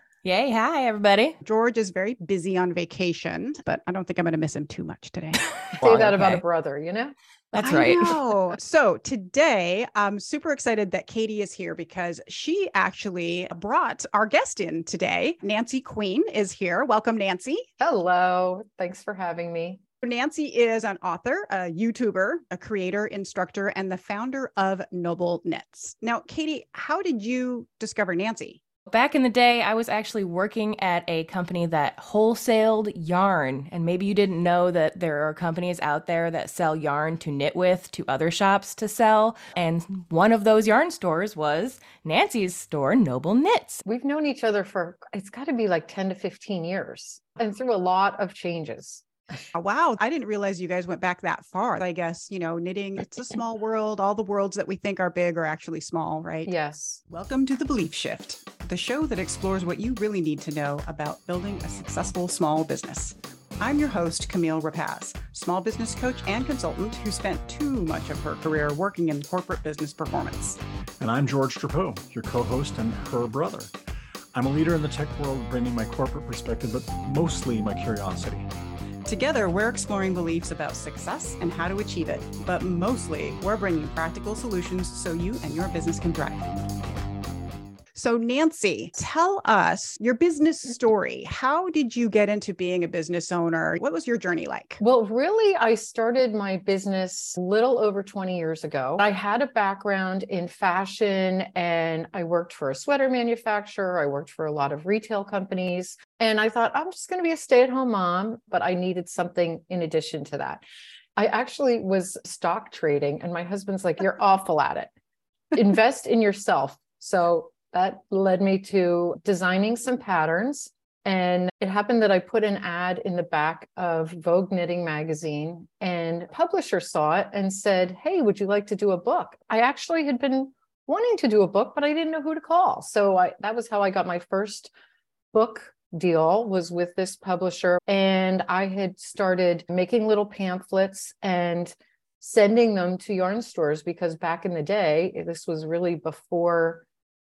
Yay. Hi, everybody. George is very busy on vacation, but I don't think I'm going to miss him too much today. Say that about a brother, you know? That's right. know. so today I'm super excited that Katie is here because she actually brought our guest in today. Nancy Queen is here. Welcome, Nancy. Hello. Thanks for having me. Nancy is an author, a YouTuber, a creator, instructor, and the founder of Noble Knits. Now, Katie, how did you discover Nancy? Back in the day, I was actually working at a company that wholesaled yarn. And maybe you didn't know that there are companies out there that sell yarn to knit with to other shops to sell. And one of those yarn stores was Nancy's store, Noble Knits. We've known each other for, it's got to be like 10 to 15 years and through a lot of changes. Oh, wow. I didn't realize you guys went back that far. I guess, you know, knitting, it's a small world. All the worlds that we think are big are actually small, right? Yes. Welcome to The Belief Shift, the show that explores what you really need to know about building a successful small business. I'm your host, Camille Rapacz, small business coach and consultant who spent too much of her career working in corporate business performance. And I'm George Drapeau, your co host and her brother. I'm a leader in the tech world, bringing my corporate perspective, but mostly my curiosity. Together, we're exploring beliefs about success and how to achieve it, but mostly we're bringing practical solutions so you and your business can thrive. So, Nancy, tell us your business mm-hmm. story. How did you get into being a business owner? What was your journey like? Well, really, I started my business little over 20 years ago. I had a background in fashion and I worked for a sweater manufacturer. I worked for a lot of retail companies. And I thought, I'm just going to be a stay at home mom, but I needed something in addition to that. I actually was stock trading, and my husband's like, You're awful at it. Invest in yourself. So that led me to designing some patterns. And it happened that I put an ad in the back of Vogue Knitting magazine, and publisher saw it and said, Hey, would you like to do a book? I actually had been wanting to do a book, but I didn't know who to call. So I, that was how I got my first book deal was with this publisher and I had started making little pamphlets and sending them to yarn stores because back in the day this was really before